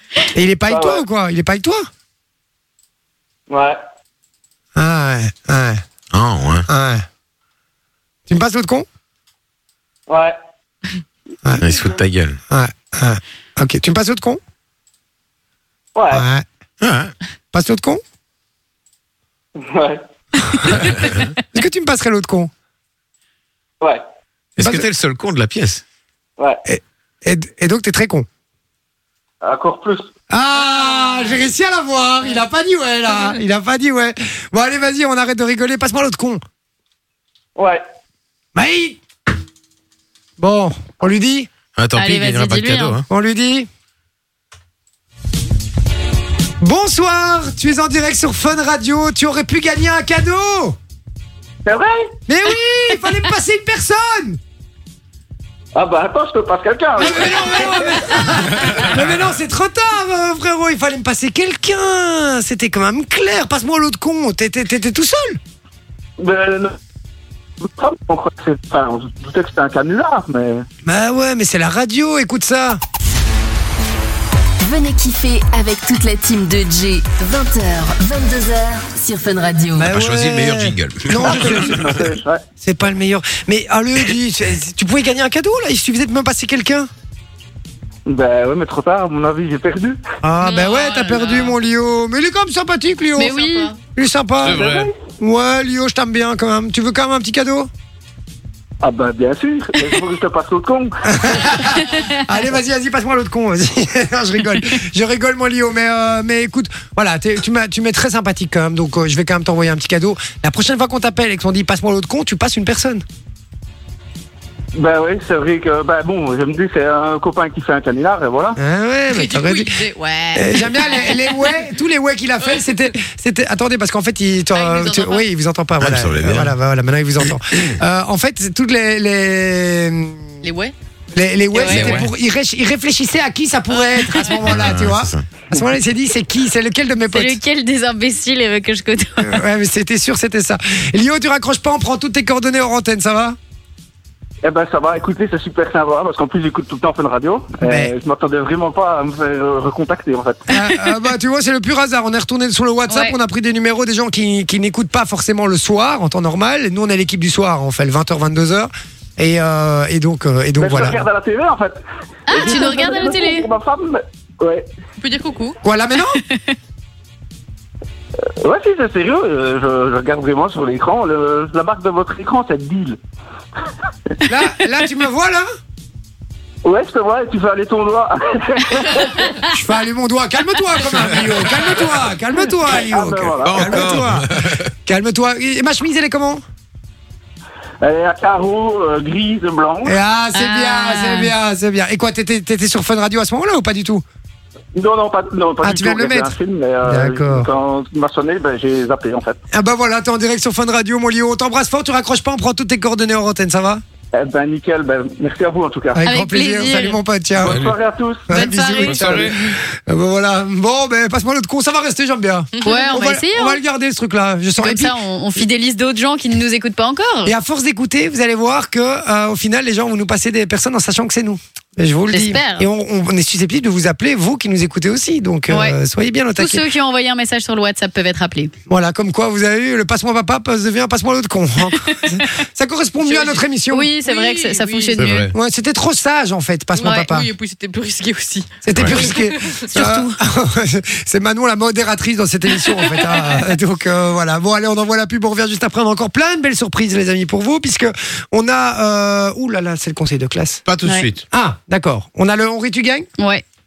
Et il est pas avec Ah toi ouais. ou quoi Il est pas avec toi Ouais. Ah ouais, ouais, Ah, ouais. ouais. Tu me passes l'autre con Ouais. Non, Il se fout de ta gueule. Ouais, ouais. Ok, tu me passes l'autre con Ouais. Ouais. Ah, Passe l'autre con Ouais. Est-ce que tu me passerais l'autre con Ouais. Est-ce Parce- que t'es le seul con de la pièce Ouais. et, et donc t'es très con. Encore plus. Ah, j'ai réussi à l'avoir. Il a pas dit ouais là. Il a pas dit ouais. Bon allez, vas-y, on arrête de rigoler. Passe-moi l'autre con. Ouais. Maï. Bon, on lui dit, Ah, tant Allez, pis, il vas-y, gagnera pas de dis-lui, cadeau. hein. Hein. on lui dit. Bonsoir, tu es en direct sur Fun Radio. Tu aurais pu gagner un cadeau. C'est vrai Mais oui, il fallait me passer une personne Ah bah attends, je te passe quelqu'un. Mais, non, mais non, mais- mais- mais non, c'est trop tard, euh, frérot, il fallait me passer quelqu'un C'était quand même clair, passe-moi l'autre con, T'es- t'es- t'étais tout seul Mais euh, non. On croit que c'est- enfin, on se doutait que c'était un canular, mais. Bah ouais, mais c'est la radio, écoute ça Venez kiffer avec toute la team de J. 20h, 22h sur Fun Radio. Bah T'as ouais. choisi le meilleur jingle. Non, je- Ouais. c'est pas le meilleur. Mais allez, dis, c'est- tu pouvais gagner un cadeau là, il suffisait de me passer quelqu'un. Bah ouais, mais trop tard, à mon avis, j'ai perdu. Ah bah Oh ouais, t'as là perdu là. mon Lio. Mais il est quand même sympathique, Lio. Mais oui. Il est sympa. C'est vrai. Ouais, Lio, je t'aime bien quand même. Tu veux quand même un petit cadeau Ah ben bien sûr, mais il faut que je te passe l'autre con. Allez, vas-y, vas-y, passe-moi l'autre con. vas-y. non, je rigole. Je rigole, moi, Léo. Mais, euh, mais écoute, voilà, t'es- tu m'as- tu m'es très sympathique quand même. Donc, euh, je vais quand même t'envoyer un petit cadeau. La prochaine fois qu'on t'appelle et qu'on dit passe-moi l'autre con, tu passes une personne. ben oui, c'est vrai que, ben bon, je me dis, c'est un copain qui fait un canular, et voilà. Ah ouais, mais Et du coup, t'aurais il dû- disait, Euh, ouais. J'aime bien les, les ouais, tous les ouais qu'il a fait, c'était, c'était. Attendez, parce qu'en fait, il, t'en- Ah, il nous tu- entend pas. oui, il vous entend pas. Ah, Voilà, il me semblait Euh, bien. voilà, voilà, maintenant il vous entend. Euh, en fait, c'est toutes les les Les ouais. les, les ouais, Ouais, c'était ouais. pour. Il, réch- il réfléchissait à qui ça pourrait être à ce moment-là, Ah, tu vois. c'est ça. À ce moment-là, il s'est dit, c'est qui, c'est lequel de mes C'est potes. lequel des imbéciles euh, que je côtoie Ouais, mais c'était sûr, c'était ça. Léo, tu raccroches pas, on prend toutes tes coordonnées hors antenne, ça va Eh ben ça va, écoutez, c'est super sympa, parce qu'en plus j'écoute tout le temps Fun Radio. Mais- Et Ben. je m'attendais vraiment pas à me faire euh, recontacter en fait. Ah, ah, bah, tu vois, c'est le pur hasard. On est retourné sur le WhatsApp, Ouais. on a pris des numéros des gens qui, qui n'écoutent pas forcément le soir, en temps normal. Nous, on est l'équipe du soir, on fait le 20h, 22h. Et, euh, et donc, euh, et donc mais Bah, Ben, je voilà. regarde à la télé en fait. Ah, Et tu je nous regardes à la regarde télé Pour ma femme, ouais. On peut dire coucou. Voilà, maintenant Ouais, si, c'est sérieux, euh, je, je regarde vraiment sur l'écran. Le- La marque de votre écran, c'est Deal. là, là, tu me vois là Ouais, je te vois, et tu fais aller ton doigt. Je fais aller mon doigt. Calme-toi, quand même, Léo. Calme-toi, calme-toi, Ah, Léo. ben voilà. Pas encore. Calme-toi. Calme-toi. Et ma chemise, elle est comment Elle est à carreaux, euh, grise, blanche. Et Ah, c'est Ah. bien, c'est bien, c'est bien. Et quoi, t'étais t'étais sur Fun Radio à ce moment-là ou pas du tout Non, non, pas, non, pas Ah, du tu tout. viens de le J'ai fait mettre. un film, mais euh, D'accord. quand il m'a sonné, ben, j'ai zappé en fait. Ah bah voilà, t'es en direct sur Fun Radio, mon Léo. On t'embrasse fort, tu raccroches pas, on prend toutes tes coordonnées en antenne, ça va Eh ben, nickel, ben, merci à vous en tout cas. Avec, Avec grand plaisir. plaisir. Salut mon pote, ciao. Bonne soirée à tous. Ouais, Bonne bisous. soirée. Bonne soirée. Ah bah voilà. Bon, ben passe-moi l'autre con, ça va rester, j'aime bien. Ouais, on, va, essayer. on hein. va le garder ce truc-là. Je sens. Et, Comme puis- ça, on, on fidélise d'autres gens qui ne nous écoutent pas encore. et à force d'écouter, vous allez voir que euh, au final, les gens vont nous passer des personnes en sachant que c'est nous. Et je vous le dis. J'espère. Et on, on est susceptible de vous appeler, vous qui nous écoutez aussi. Donc euh, Ouais. soyez bien au Tous taquet. ceux qui ont envoyé un message sur le WhatsApp peuvent être appelés. Voilà, comme quoi vous avez eu le passe-moi papa passe- devient passe-moi l'autre con. ça correspond mieux à notre émission. Oui, c'est vrai que ça, ça Oui, fonctionne C'est mieux. vrai. Ouais, c'était trop sage en fait, passe-moi Ouais, papa. Oui, et puis c'était plus risqué aussi. C'était Ouais. plus risqué. Surtout. c'est Manon la modératrice dans cette émission en fait. hein. Donc euh, voilà. Bon allez, on envoie la pub, on revient juste après. On a encore plein de belles surprises les amis pour vous puisque on a euh... ouh là là, c'est le conseil de classe. Pas tout de Ouais. suite. Ah, d'accord. On a le on rit tu gagnes Ouais.